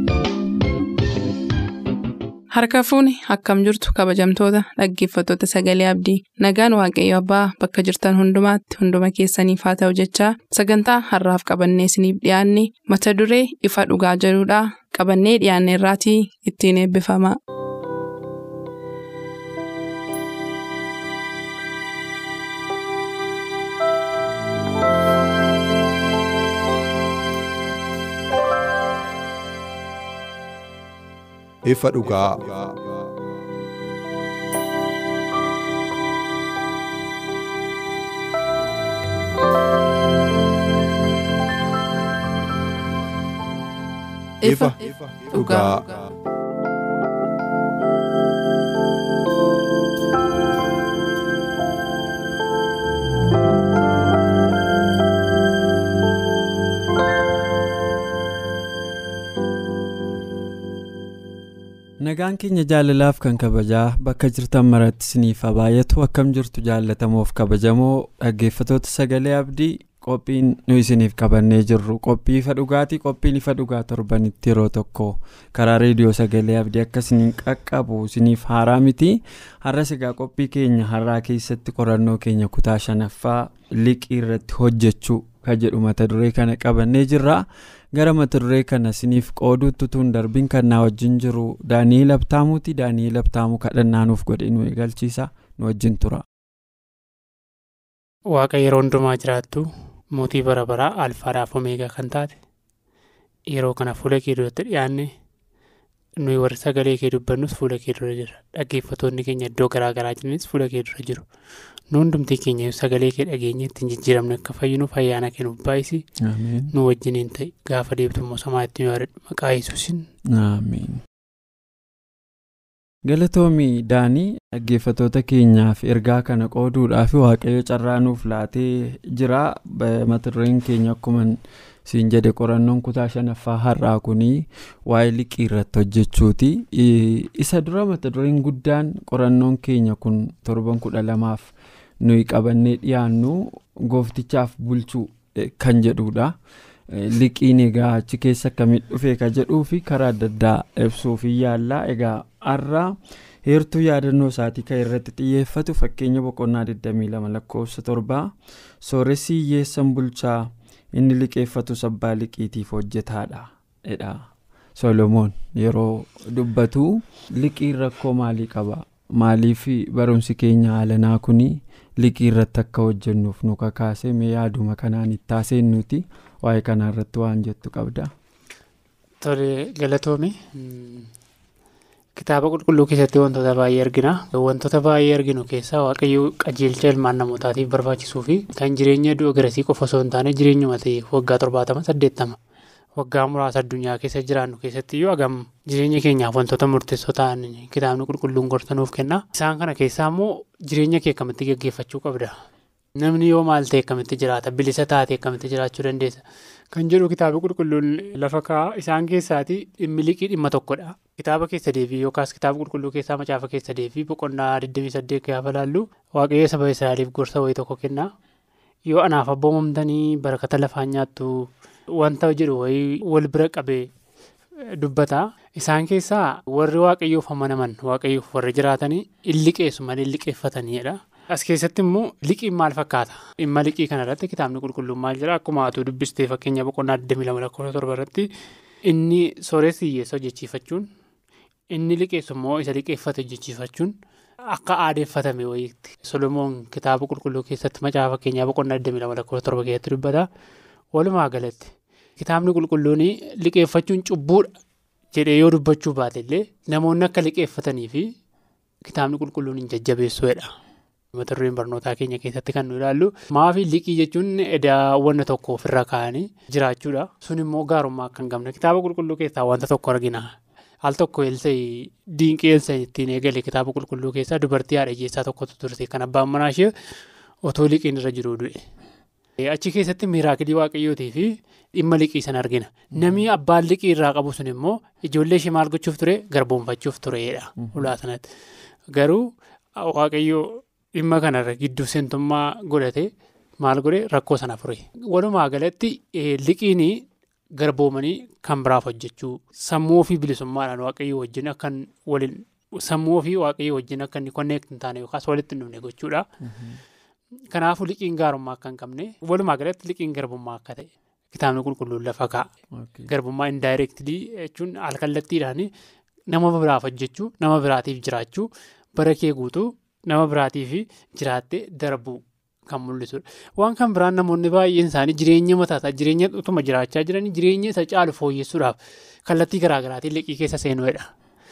harka fuuni akkam jirtu kabajamtoota dhaggeeffattoota sagalee abdii nagaan waaqayyo abbaa bakka jirtan hundumaatti hunduma keessaniif haa ta'u jechaa sagantaa harraaf qabannee isiniif dhiyaanne mata duree ifa dhugaa jedhudhaa qabannee dhiyaanne irraatii ittiin eebbifama. Ifa dhugaa. ifa dhugaa. Nagaan keenya jaalalaaf kan kabajaa bakka jirtan maratti isiniif baay'atu akkam jirtu jaallatamoof kabajamoo dhaggeeffatoota sagalee abdii qophiin nu isiniif qabannee jirru. Qophii ifa dhugaatii qophiin ifa dhugaa torbanitti yeroo tokko karaa reediyoo sagalee abdii akka isiniin qaqqabu. Isiniif haaraa miti har'as egaa qophii keenya har'aa keessatti qorannoo keenya kutaa shanaffaa liqii irratti hojjechuu ka jedhu mata duree kana qabannee jirra. gara mata duree kana isiniif qooduutti tun darbiin kan naa wajjin jiru daani'eel abtaamuuti daani'eel abtaamuu kadhannaa nuuf godhe nu eegalchiisa nu wajjin tura. waaqa yeroo hundumaa jiraattu mootii bara baraa alfaadhaaf omeegaa kan taate yeroo kana fuula kee duratti dhiyaanne nuyi warri sagalee kee dubbannus fuula kee dura jira. Dhaggeeffatoonni keenya iddoo garaa garaa jiranis fuula kee dura jiru. Nu hundumtii keenya sagalee kee dhageenye ittiin jijjiiramne akka fayyinuuf ayyaana kee nuuf baay'isi. Nu wajjiniin ta'e gaafa deebtummoo samaatti nu yaadadhu maqaa yesuusin. galatoomii daanii dhaggeeffatoota keenyaaf ergaa kana qooduudhaaf waaqayyo carraa nuuf laatee jira. Mata dureen keenya akkuma siin jedhe qorannoon kutaa shanaffaa har'aa kunii waa'ee liqii irratti hojjechuuti. Isa dura mata dureen guddaan qorannoon keenya kun torban kudha lamaaf nuyi qabannee dhiyaannu gooftichaaf bulchuu kan jedhudha. liqiin egaa achi keessa akkamitti dhufee ka jedhuu fi karaa adda addaa ibsuuf yaallaa. Egaa har'a heertuu yaadannoo isaatii kan irratti xiyyeeffatu fakkeenya boqonnaa 22 lakkoofsa torbaa sooressi hiyyeessan bulchaa inni liqeeffatu sabbaa liqiitiif hojjetaadha jedha solomoon yeroo dubbatu liqiin rakkoo maalii qaba? Maaliif barumsi keenya haalanaa kuni liqii irratti akka hojjennuuf nu kakaase? Mee yaaduma kanaan itti haaseennuti waa'ee kanaa irratti waan jettu qabda. Tole galatoome kitaaba qulqulluu keessatti wantoota baay'ee argina. Wantoota baay'ee arginu keessaa waaqayyo qajeelcha ilmaan namootaatiif barbaachisuu fi kan jireenya du'a garasii qofa osoo hin taane jireenyuma ta'e waggaa torbaatama saddeettama. Waggaa muraasa addunyaa keessa jiraannu keessatti iyyuu hagam jireenya keenyaaf wantoota murteessoo ta'an kitaabni qulqulluun gorsanuuf kenna. Isaan kana keessaa immoo jireenya kee akkamitti gaggeeffachuu qabda. namni yoo maal ta'e akkamitti jiraata? Bilisa taate akkamitti jiraachuu dandeessa? Kan jedhu kitaaba qulqulluun lafa kaa'aa isaan keessaati dhimmi liqii dhimma tokkodha kitaaba keessa deebii yookaas kitaaba qulqulluu keessaa macaafa keessa deebii boqonnaa 28 gaafa laallu waaqayyo saba israa'eliif gorsa wayii tokko kenna yoo anaaf abboomamtanii barakata lafaan nyaattu wanta jedhu wayii wal bira qabee dubbata isaan keessaa warri waaqayyoof amanaman waaqayyoof warri jiraatanii in liqeessu malee in liqeeffataniidha. As keessatti immoo liqiin maal fakkaata? Dhimma liqii kanarratti kitaabni qulqulluun maal jira? Akkuma atuu dubbistee fakkeenya boqonnaa 22 lakkoofsa torba irratti inni sooressi hiyyeessa hojjechiifachuun inni liqeessu immoo isa liqeeffate hojjechiifachuun akka aadeeffatame wayiitti. Solomoon kitaaba qulqulluu keessatti macaafa fakkeenyaa boqonnaa 22 lakkoofsa torba keessatti dubbata. Walumaa galatti kitaabni qulqulluun liqeeffachuun cubbuudha jedhee yoo dubbachuu baate illee namoonni akka liqeeffatanii fi kitaabni qulqulluun hin jajjabeessuudha. mata dureen barnootaa keenya keessatti kan nu ilaallu maafi liqii jechuun edaa wanta tokko ofirra kaa'anii jiraachuudha sun immoo gaarummaa akka hin qabne kitaaba qulqulluu keessaa wanta tokko argina al tokko diinqii eelsa'ii ittiin eegale kitaaba qulqulluu keessaa dubartii haadha hiyyeessaa tokkotu turte kan abbaan manaa ishee otoo liqiin irra jiru du'e. achi keessatti miiraakilii waaqayyootii fi dhimma liqii sana argina. Namni abbaan liqii irraa qabu sun immoo ijoollee ishee maal gochuuf ture? Garboomfachuuf tureedha. Ulaa sanatti. Garuu waaqayyoo dhimma kanarra gidduu seentummaa godhate maal godhe? Rakkoo sana fure. Walumaa galatti liqiin garboomanii kan biraaf hojjechuu sammuu ofii bilisummaadhaan waaqayyoo wajjin akkan waliin sammuu ofii waaqayyoo wajjin akka inni konneekt hin taane yookaas walitti hin dhufne gochuudha. Kanaafuu liqiin gaarummaa akka hin qabne walumaa galatti liqiin garbummaa akka ta'e kitaabni qulqulluun lafa kaa'a. Garbummaa indaayireektilii jechuun alkallattiidhaan nama biraaf hojjechuu nama biraatiif jiraachuu bara kee guutuu nama biraatiif jiraattee darbuu kan mul'isudha. Waan kan biraan namoonni baay'een isaanii jireenya mataasaa jireenya utuma jiraachaa jiranii jireenya isa caalu fooyyessuudhaaf kallattii garaagaraatiin liqii keessa seenuudha.